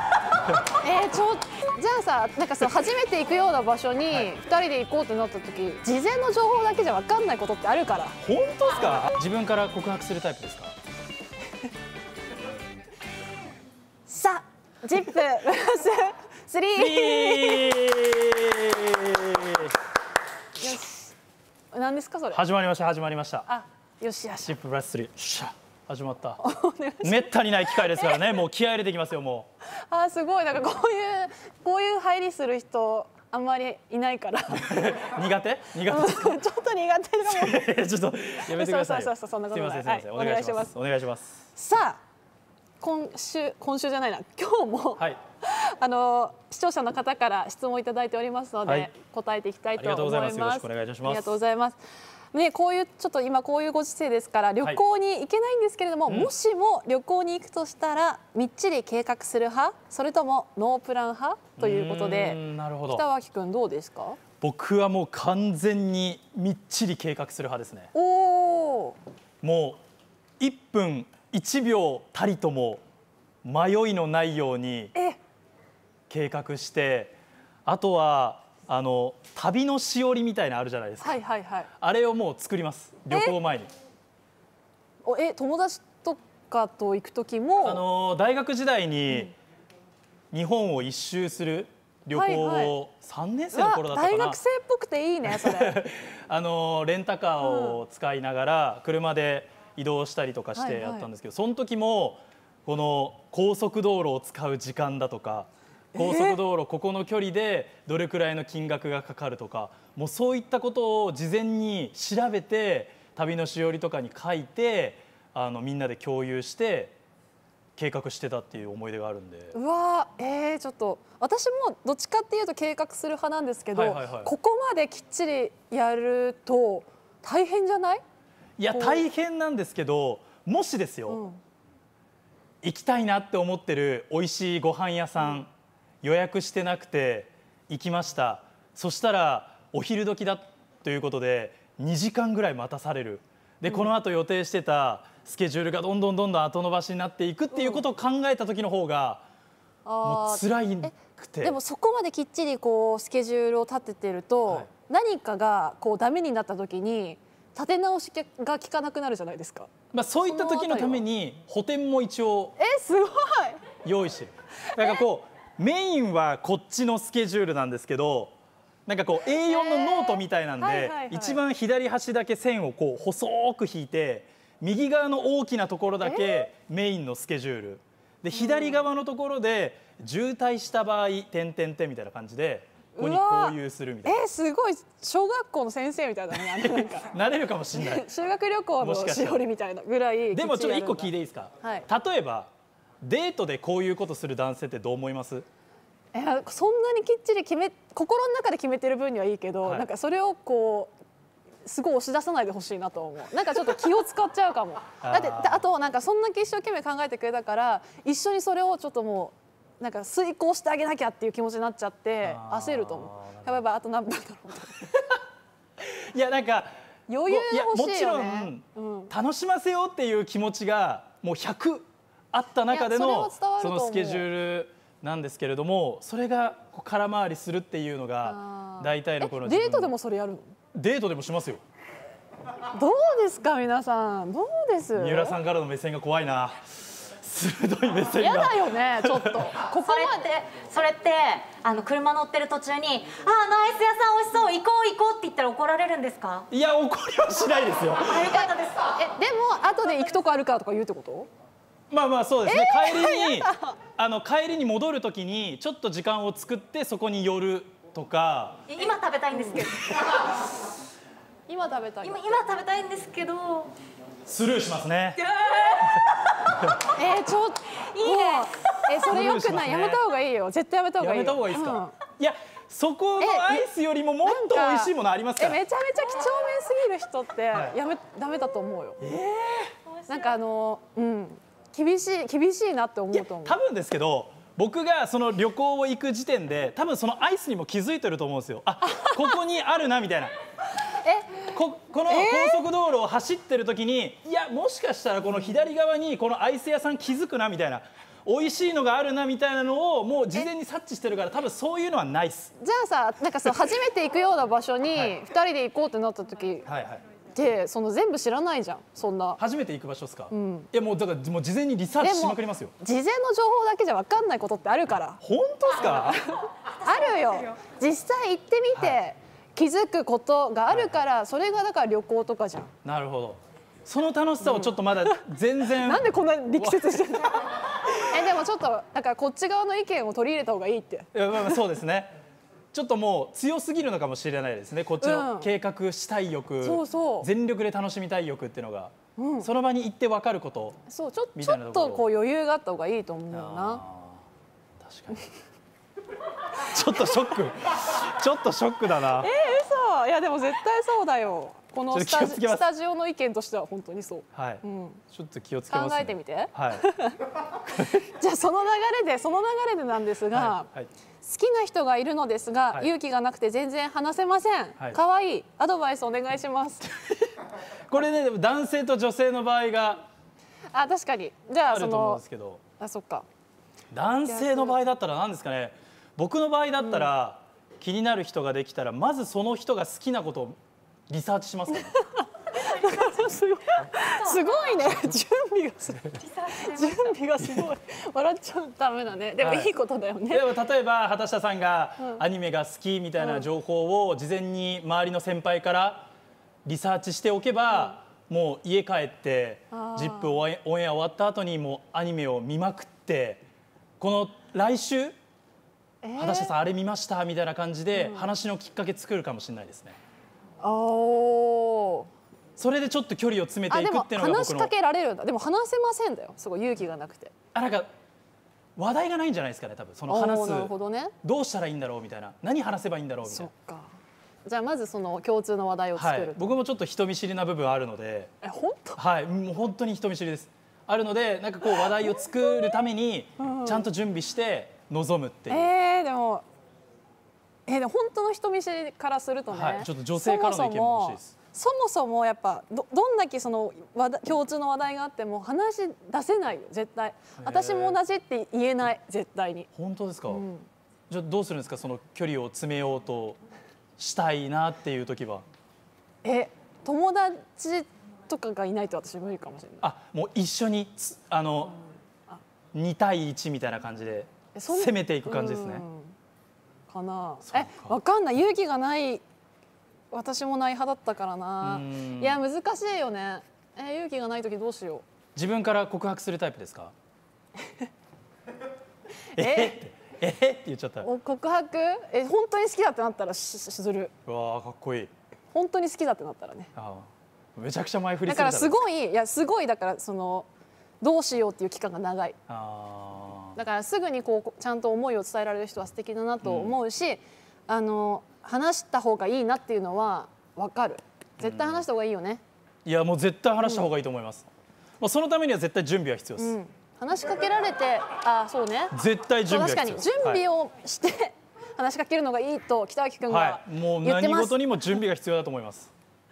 ー、ちょじゃあさなんかそう初めて行くような場所に2人で行こうってなった時事前の情報だけじゃ分かんないことってあるから。本当ですか？自分から告白するタイプですか？さあジッププラ ス3よし何ですかそれ？始まりました始まりました。あよしよし。シッププラス3しゃ。始まった。めったにない機会ですからね。もう気合い入れてきますよもあすごい。なんかこういうこういう入りする人あんまりいないから。ちょう苦手？苦手？ですかっと苦手かも ちょっとやめてくださいそうそうそうそんなことない。すいませんすいません、はいお願いします。お願いします。さあ今週今週じゃないな。今日も、はいあの視聴者の方から質問をいただいておりますので、はい。答えていきたいとありがとう思います。ございます。よろしくお願いいたします。ありがとうございます。ね、こういうちょっと今こういうご時世ですから旅行に行けないんですけれども、もしも旅行に行くとしたらみっちり計画する派？それともノープラン派？ということで北脇君どうですか？僕はもう完全にみっちり計画する派ですね。おおもう1分1秒たりとも迷いのないようにえ計画してあとはあの旅のしおりみたいなのあるじゃないですか、はいはいはい。あれをもう作ります。旅行前に。おえ友達とかと行く時も？あの大学時代に日本を一周する旅行はいはを3年生の頃だったかな、大学生っぽくていいねそれ。あのレンタカーを使いながら車で移動したりとかしてはいはい。やったんですけど、その時もこの高速道路を使う時間だとか高速道路ここの距離でどれくらいの金額がかかるとかもうそういったことを事前に調べて旅のしおりとかに書いてあのみんなで共有して計画してたっていう思い出があるんで。うわーえー、ちょっと私もどっちかっていうと計画する派なんですけど、はいはいはい。ここまできっちりやると大変じゃない、いや大変なんですけどもしですよ、うん、行きたいなって思ってる美味しいご飯屋さん、予約してなくて行きました。そしたらお昼時だということで2時間ぐらい待たされる。で、この後予定してたスケジュールがどんどんどんどん後延ばしになっていくっていうことを考えた時の方がもう辛いくて。でもそこまできっちりこうスケジュールを立ててると、はい。何かがこうダメになった時に立て直しが効かなくなるじゃないですか。まあ、そういった時のために補填も一応えすごい。用意してる。だからこうメインはこっちのスケジュールなんですけどなんかこう A4 のノートみたいなんで、はいはいはい。一番左端だけ線をこう細く引いて右側の大きなところだけメインのスケジュール。で左側のところで渋滞した場合点点点みたいな感じでここにうわ共有するみたいな。えすごい小学校の先生みたいだねなんか。なれるかもしれない。修学旅行のもしおりみたいなぐらいでもちょっと一個聞いていいてですか、はい。例えばデートでこういうことする男性ってどう思います？えそんなにきっちり決め心の中で決めてる分にはいいけど、はい。なんかそれをこうすごい押し出さないでほしいなと思う。なんかちょっと気を使っちゃうかも。だってあとなんかそんだけ一生懸命考えてくれたから一緒にそれをちょっともうなんか遂行してあげなきゃっていう気持ちになっちゃって焦ると思う。やばいやばいあと何分だろういやなんか余裕欲しいよもねもちろん、うん。楽しませようっていう気持ちがもう100あった中でのそのスケジュールなんですけれどもそれが空回りするっていうのが大体のこのえデートでももそれやるの？デートでもしますよ。どうですか皆さん。どうです？三浦さんからの目線が怖いな。鋭い目線が。嫌だよね ちょっと。ここそれまでってそれってあの車乗ってる途中に「ああのアイス屋さん美味しそう行こう行こう」って言ったら怒られるんですか？いや怒りはしないですよ。あよかったです。えでも後で行くとこあるからとか言うってこと？まあまあそうですね、帰りにあの帰りに戻る時にちょっと時間を作ってそこに寄るとか。今食べたいんですけど。今食べたい今今食べたいんですけど。スルーしますね。えー、ちょっといいね。えそれよくない。やめた方がいいよ。絶対やめた方やがいいめた方がいいですか、うん。いやそこのアイスよりももっと美味しいものありますから。えめちゃめちゃ几帳面すぎる人ってはい。やめ、ダメだと思うよ。なんかあのうん厳しい厳しいなって思うと思う。多分ですけど僕がその旅行を行く時点で多分そのアイスにも気づいてると思うんですよ。あここにあるなみたいな。ここの高速道路を走ってる時に、いやもしかしたらこの左側にこのアイス屋さん気づくなみたいな。美味しいのがあるなみたいなのをもう事前に察知してるから多分そういうのはないっす。じゃあさなんかそう初めて行くような場所にはい2人で行こうってなった時はいはいってその全部知らないじゃんそんな。初めて行く場所ですか、ん。いやもうだからもう事前にリサーチしまくりますよ。事前の情報だけじゃ分かんないことってあるから。本当ですか？あるよ。実際行ってみて、は気づくことがあるから、それがだから旅行とかじゃん。なるほど。その楽しさをちょっとまだ全然、なんでこんな力説してるの？えでもちょっとだからこっち側の意見を取り入れた方がいいって。いやまあまあそうですねちょっともう強すぎるのかもしれないですね。こっちうん。の計画したい欲、そうそう。全力で楽しみたい欲っていうのが、うん。その場に行って分かること。そうちょみちょっとこう余裕があった方がいいと思うな。確かに。ちょっとショック。ちょっとショックだな。え嘘。いやでも絶対そうだよ。このスタジオの意見としては本当にそう、はい、うん、ちょっと気をつけます、ね、考えてみて。はい。じゃあその流れでその流れでなんですが、はい。はい。好きな人がいるのですが、はい。勇気がなくて全然話せません。はい。可愛、い。アドバイスお願いします。これねでも男性と女性の場合があ確かに。じゃあそあると思うんのですけど。あそっか。男性の場合だったら何ですかね。僕の場合だったら、気になる人ができたらまずその人が好きなことをリサーチしますから すごい。すごいね。準備がすごい。準備がすごい。笑っちゃうダメだね。でもはいいいことだよね、でも例えば畑下さんがアニメが好きみたいな情報を事前に周りの先輩からリサーチしておけば、もう家帰ってあー「ジップオンエア終わった後にもうアニメを見まくってこの来週えー？畑下さんあれ見ましたみたいな感じで話のきっかけ作るかもしれないですね。おーそれでちょっと距離を詰めていくっていうのが僕の話しかけられるんだ。でも話せませんだよ。すごい勇気がなくて。あなんか話題がないんじゃないですかね多分。その話す。なるほどね。どうしたらいいんだろうみたいな。何話せばいいんだろうみたいそっな。か。じゃあまずその共通の話題をはい。作る、、僕もちょっと人見知りな部分あるので、え本当？はい、もう本当に人見知りです。あるので、なんかこう話題を作るためにんちゃんと準備して臨むっていう。えー、でもえー、でも本当の人見知りからするとね、はい。ちょっと女性からの意見も欲しいですそもそもやっぱどどんだけその話題共通の話題があっても話出せないよ絶対。私も同じって言えない。絶対に、本当ですか？うん、じゃあどうするんですか、その距離を詰めようとしたいなっていう時は？え友達とかがいないと私無理かもしれない。あ、もう一緒につあの2対1みたいな感じで攻めていく感じですね。うん。かな。えわかんない。勇気がない私もない派だったからな。うん。いや難しいよね。え勇気がない時どうしよ自分から告白するタイプですか？え？え？ってえ？って言っちゃった。告白？え本当に好きだってなったらししする。うわーかっこいい。本当に好きだってなったらね。あーめちゃくちゃ前振りだからすい。ごいいやすごいだからそのどうしようっていう期間が長い。だからすぐにこうちゃんと思いを伝えられる人は素敵だなと思うし、あの話した方がいいなっていうのは分かる。絶対話した方がいいよね、いやもう絶対話した方がいいと思います。まあそのためには絶対準備は必要です。うん、話しかけられてあそうね。絶対準備。確かに。準備をして、話しかけるのがいいと北脇君はい、がはい、もう言ってます、何事にも準備が必要だと思います。